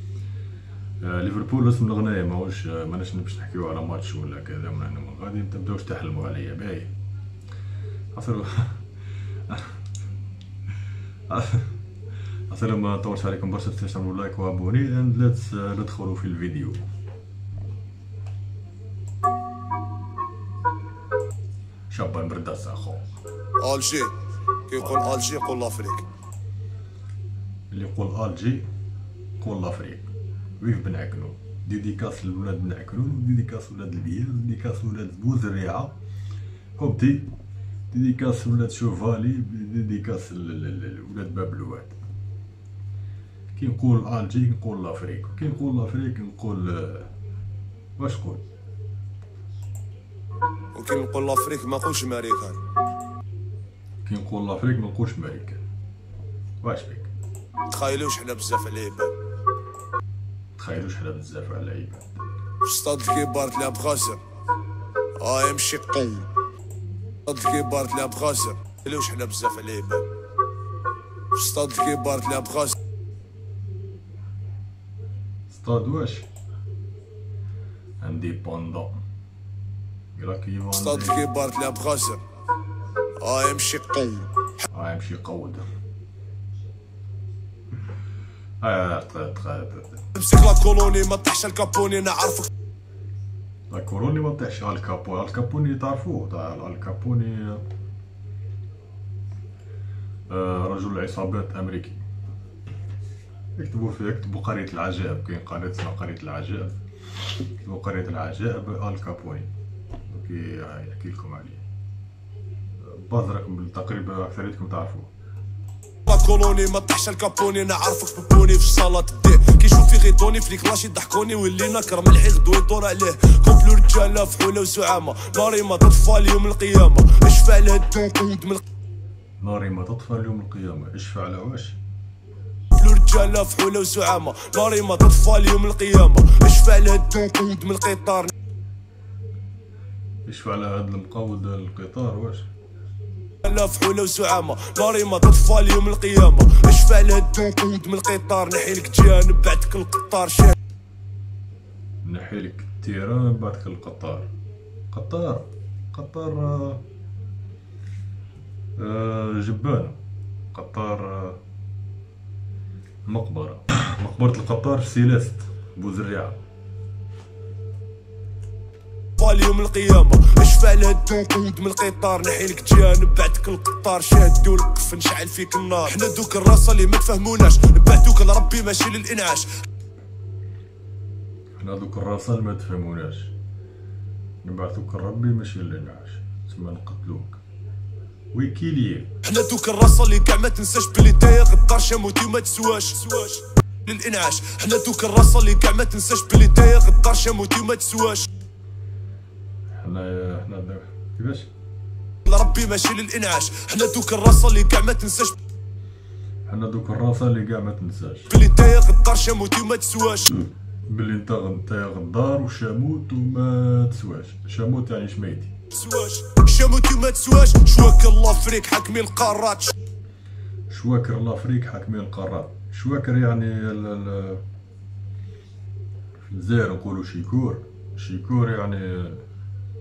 آه، ليفربول اسم الأغنية ماهوش ماناش باش نحكيو على ماتش ولا كذا من غادي تبداوش تحلموا عليا باهي. أصلا أصلا ما نطولش عليكم برشا تنساوش تعملوا لايك وابوني اند ليتس ندخلوا في الفيديو. شابان برداس اخو. الجي كي يقول الجي يقول لافريك اللي يقول الجي يقول لافريك ويف بن عكنون ديديكاس لولاد بن عكنون ديديكاس ولاد البياز ديديكاس ولاد بوزريعة هوبتي ديديكاس ولاد شوفالي ديديكاس ولاد باب الواد كي نقول الجي نقول لافريك كي نقول لافريك نقول واش نقول وكي نقول لافريك ما نقولش ماريكان كي نقول لافريك ما نقولش ماريكان واش بك تخيلوش حنا بزاف على العباد تخيلوش حنا بزاف على العباد ستاد الكبار تلعب خاسر آه يمشي قوي ستاد الكبار تلعب خاسر تخيلوش حنا بزاف على العباد ستاد الكبار تلعب خاسر ستاد واش؟ انديبوندون يراك الكبار تلعب خاسر آه يمشي قوي آه يمشي قود امسك لا كولوني ما طيحش الكابوني نعرفك لا كولوني ما طيحش الكابوني الكابوني تعرفوه تاع الكابوني رجل عصابات امريكي اكتبوا فيه اكتبوا قرية العجائب كاين قناة اسمها قرية العجائب اكتبوا قرية العجائب الكابوني كي يحكي لكم عليه. بازركم تقريبا اكثريتكم تعرفوه. كولوني ما طيحش الكابوني نعرفك ببوني في الصالة دي. كي يشوف في غيطوني في كلاش يضحكوني واللي نكر ملحي غدو يدور عليه. كوبلو رجالة فحولة وسعامة. ناري ما تطفى اليوم القيامة. اشفع لها الدون قود من ناري ما تطفى اليوم القيامة. اشفع لها واش؟ كوبلو رجالة فحولة وسعامة. ناري ما تطفى اليوم القيامة. اشفع لها الدون قود من القطار؟ يشفع على هاد المقود القطار واش؟ لا فحولة وسعامة ناري ما تطفى اليوم القيامة. اشفع لها الدون قود من القطار. نحيلك جانب بعدك القطار. شان نحيلك التيران بعدك القطار. قطار قطار آه آه قطار آه مقبرة. مقبرة القطار سيليست بوزريعة اليوم القيامة. اشفع لها الدون قود من القطار؟ نحيلك جانب بعدك القطار. شادو القف نشعل فيك النار. حنا دوك الراسة اللي ما تفهموناش. نبعتوك لربي ماشي للإنعاش. حنا دوك الراسة اللي ما تفهموناش. نبعثوك لربي ماشي للإنعاش. تسمى نقتلوك. ويكيلية. حنا دوك الراسة اللي كاع ما تنساش بلي تايا غدار شاموتي وما تسواش. سواش للإنعاش. حنا دوك الراسة اللي كاع ما تنساش بلي تايا غدار شاموتي وما تسواش. حنا كيفاش لربي ماشي للانعاش حنا دوك الراسة اللي كاع ما تنساش. حنا دوك الراسة اللي كاع ما تنساش. بلي نتايا غدار شاموتي وما تسواش. بلي انت انت غدار وشاموت وما تسواش. شاموت يعني شميتي. تسواش. شاموتي وما تسواش. شواك الله فريك حاكمين القارات. شواكر لافريك حاكمين القارات. شواكر يعني ال ال في الجزائر نقولوا شيكور. شيكور يعني